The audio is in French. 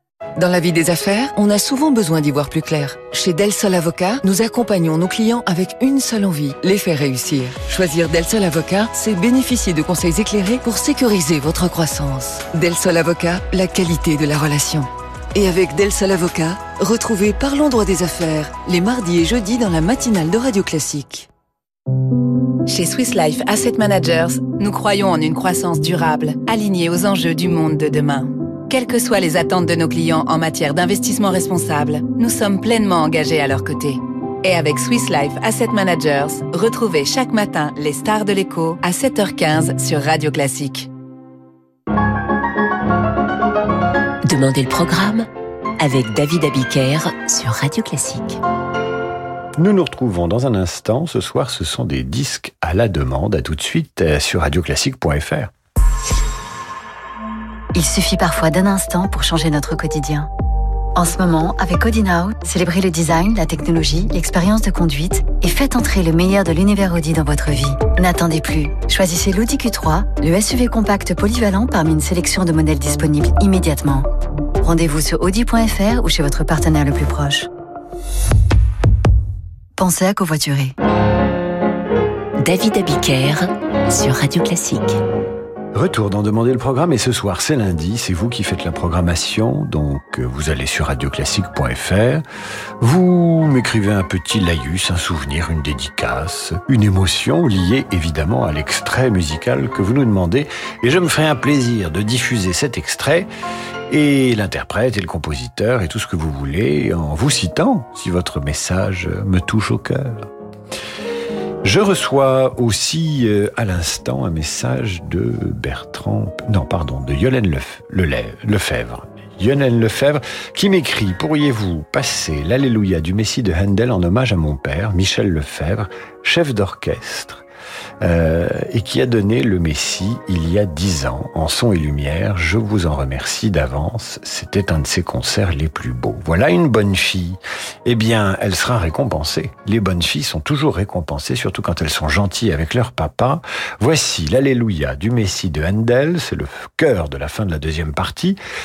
Dans la vie des affaires, on a souvent besoin d'y voir plus clair. Chez Del Sol Avocat, nous accompagnons nos clients avec une seule envie, les faire réussir. Choisir Del Sol Avocat, c'est bénéficier de conseils éclairés pour sécuriser votre croissance. Del Sol Avocat, la qualité de la relation. Et avec Del Sol Avocat, retrouvez Parlons droit des affaires, les mardis et jeudis dans la matinale de Radio Classique. Chez Swiss Life Asset Managers, nous croyons en une croissance durable, alignée aux enjeux du monde de demain. Quelles que soient les attentes de nos clients en matière d'investissement responsable, nous sommes pleinement engagés à leur côté. Et avec Swiss Life Asset Managers, retrouvez chaque matin les stars de l'écho à 7h15 sur Radio Classique. Demandez le programme avec David Abiker sur Radio Classique. Nous nous retrouvons dans un instant. Ce soir, ce sont des disques à la demande. À tout de suite euh, sur radioclassique.fr. Il suffit parfois d'un instant pour changer notre quotidien. En ce moment, avec Audi célébrez le design, la technologie, l'expérience de conduite et faites entrer le meilleur de l'univers Audi dans votre vie. N'attendez plus. Choisissez l'Audi Q3, le SUV compact polyvalent parmi une sélection de modèles disponibles immédiatement. Rendez-vous sur audi.fr ou chez votre partenaire le plus proche. Pensez à covoiturer. David Abiker sur Radio Classique. Retour d'en demander le programme et ce soir c'est lundi, c'est vous qui faites la programmation, donc euh, vous allez sur radioclassique.fr, vous m'écrivez un petit laïus, un souvenir, une dédicace, une émotion liée évidemment à l'extrait musical que vous nous demandez et je me ferai un plaisir de diffuser cet extrait et l'interprète et le compositeur et tout ce que vous voulez en vous citant si votre message me touche au cœur. Je reçois aussi euh, à l'instant un message de Bertrand, non pardon, de Yolène Lefebvre. Yolène Lefebvre qui m'écrit Pourriez-vous passer l'Alléluia du Messie de Handel en hommage à mon père, Michel Lefebvre, chef d'orchestre euh, et qui a donné le Messie il y a dix ans en son et lumière. Je vous en remercie d'avance. C'était un de ses concerts les plus beaux. Voilà une bonne fille. Eh bien, elle sera récompensée. Les bonnes filles sont toujours récompensées, surtout quand elles sont gentilles avec leur papa. Voici l'Alléluia du Messie de Handel. C'est le cœur de la fin de la deuxième partie.